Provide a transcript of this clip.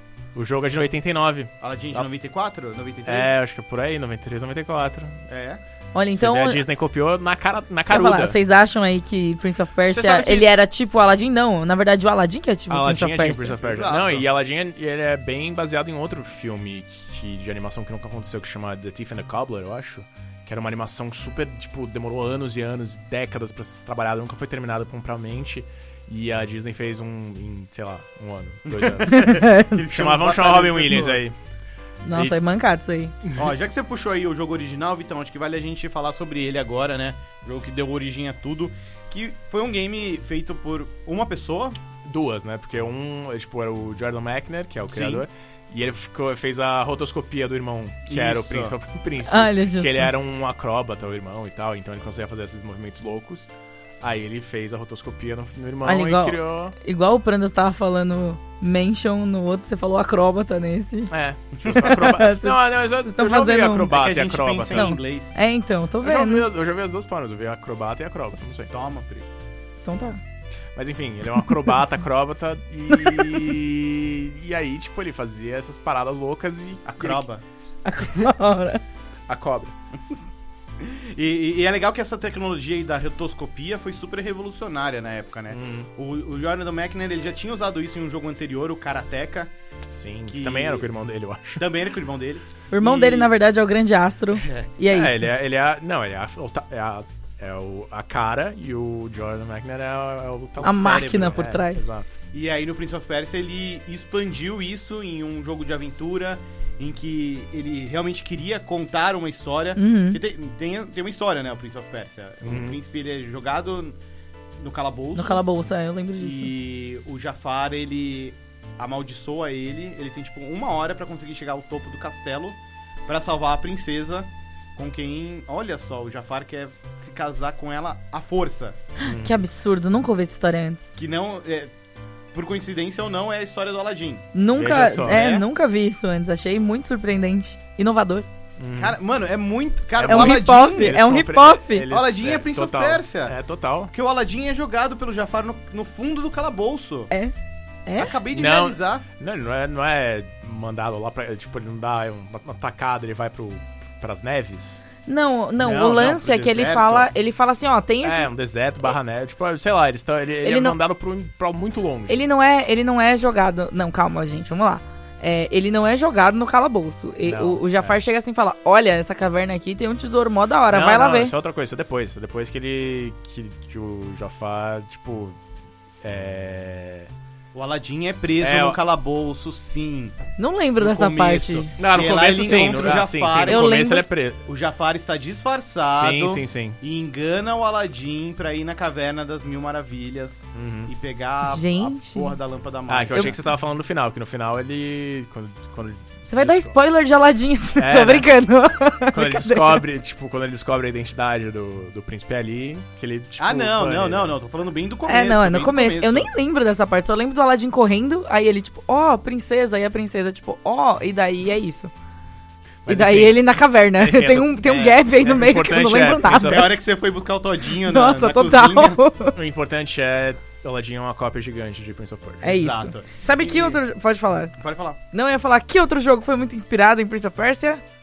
O jogo é de 89. Aladdin de Ah. 94, 93? É, acho que é por aí, 93, 94. É. Olha, então. Você vê, a Disney copiou na, cara, na Quer falar, caruda. vocês acham aí que Prince of Você Persia, sabe que- ele era tipo o Aladdin? Não, na verdade o Aladdin que é tipo o Aladdin Prince of é Persia. de Prince of Persia. Exato. Não, e Aladdin é- ele é bem baseado em outro filme que, de animação que nunca aconteceu, que chama The Thief and the Cobbler, eu acho. Que era uma animação super, tipo, demorou anos e anos, décadas pra ser trabalhada, nunca foi terminada propriamente. E a Disney fez um, em, sei lá, um ano, dois anos. Eles Chamava, chamam vamos chamar Robin Batalha de Williams Pessoas. aí. Nossa, é mancado isso aí. Ó, já que você puxou aí o jogo original, Vitão, acho que vale a gente falar sobre ele agora, né? O jogo que deu origem a tudo. Que foi um game feito por uma pessoa. é Duas, né? Porque um, é, tipo, era o Jordan Mechner, que é o Sim. criador, e ele ficou, fez a rotoscopia do irmão, que Isso. era o príncipe. o príncipe. é- Olha, Ah, é justo. Que ele era um acróbata, o irmão e tal, então ele conseguia fazer esses movimentos loucos. Aí ele fez a rotoscopia no, no irmão Olha, igual- e criou. Igual o Prandas tava falando Mansion no outro, você falou acróbata nesse. É, justo, acroba... Vocês- Não, não, mas eu, vocês tão eu já ouvi fazendo um- é acrobata que e a gente acróbata. pensa em Não. inglês. É, então, tô Eu já, vendo. ouvi, eu já ouvi as duas formas, eu vi acrobata e acróbata, não sei. Toma, Pri. Então tá. Mas enfim, ele é um acrobata, acróbata e. e aí, tipo, ele fazia essas paradas loucas e. Acroba. Acróbata. A cobra. E, e- e é legal que essa tecnologia aí da rotoscopia foi super revolucionária na época, né? O, o Jordan McNair, ele já tinha usado isso em um jogo anterior, o Karateka. Sim, que... Que- também era com o irmão dele, eu acho. Também era com o irmão dele. O irmão E- dele, na verdade, é o grande astro. E é, isso. ele é. Ele é não, ele é a. o ta- É a é o, a cara e o Jordan McNair é, o- é o. tá o A máquina por é, trás. Exato. E aí no Prince of Persia ele expandiu isso em um jogo de aventura em que ele realmente queria contar uma história. Uhum. Porque Tem, tem, tem uma história, né, o Prince of Persia. Uhum. O príncipe ele é jogado no calabouço. No calabouço, é, eu lembro disso. E o Jafar, ele amaldiçoa ele. Ele tem, tipo, uma hora pra conseguir chegar ao topo do castelo pra salvar a princesa com quem... Olha só, o Jafar quer se casar com ela à força. Que absurdo, nunca ouvi essa história antes. Que não... é, por coincidência ou não, é a história do Aladdin. Nunca, Veja só, é, né? nunca vi isso antes. Achei muito surpreendente. Inovador. Hum. Cara, mano, é muito... Cara, É o um Aladdin... hip-hop, Uhum. Eles é um compre- hip-hop. eles- Aladdin é Prince of total. Persia. É, total. Porque o Aladdin é jogado pelo Jafar no, no fundo do calabouço. É. É? Acabei de Não. realizar. Não, ele não é, não é mandado lá pra. Tipo, ele não dá uma, uma tacada, ele vai pro, pras neves. Não, Não, não, o não, lance pro é que ele deserto. fala, ele fala assim, ó, tem esse É, um deserto barra neve. Tipo, sei lá, eles tão, ele, ele Ele é não- mandado pro, pra muito longe. Ele não é, ele não é jogado. Não, calma, gente, vamos lá. É, ele não é jogado no calabouço. E Não, é. o, o Jafar chega assim e fala: Olha, essa caverna aqui tem um tesouro mó da hora, não, vai lá não, ver. Isso é outra coisa, isso é depois. Isso é depois que ele. que, que o Jafar, tipo. É. O Aladdin é preso É, no o- calabouço, sim. Não lembro Ah, No dessa começo. parte. Não, E no lá começo ele sim, no, encontra o ah, sim, sim, Jafar. no Eu começo lembro- ele é preso. O Jafar está disfarçado. Sim, sim, sim. e engana o Aladdin pra ir na Caverna das Mil Maravilhas Uhum. e pegar a- Gente. a porra da lâmpada Ah, que mágica. eu, Eu- achei que você tava falando no final, que no final ele. Quando, quando, Você vai dar Isso. spoiler de Aladdin, É, tô né? brincando. quando ele descobre, tipo, quando ele descobre a identidade do, do príncipe ali, que ele, tipo, Ah, não, pô, não, ele- não, não. Tô falando bem do começo. É, não, é no bem do começo. Eu nem lembro dessa parte, só lembro do Aladdin correndo, aí ele, tipo, ó, princesa, aí a princesa, tipo, ó, e daí é isso. Mas e daí enfim. ele na caverna. Enfim, tem um, tem um é, gap aí é, no o meio que eu não importante lembro é, nada. precisa- É a hora que você foi buscar o Todinho na- Nossa, na total. cozinha. O importante é. O Aladdin é uma cópia gigante de Prince of Persia. É isso. Exato. Sabe que E- outro. Pode falar. Pode falar. Não, eu ia falar que outro jogo foi muito inspirado em Prince of Persia?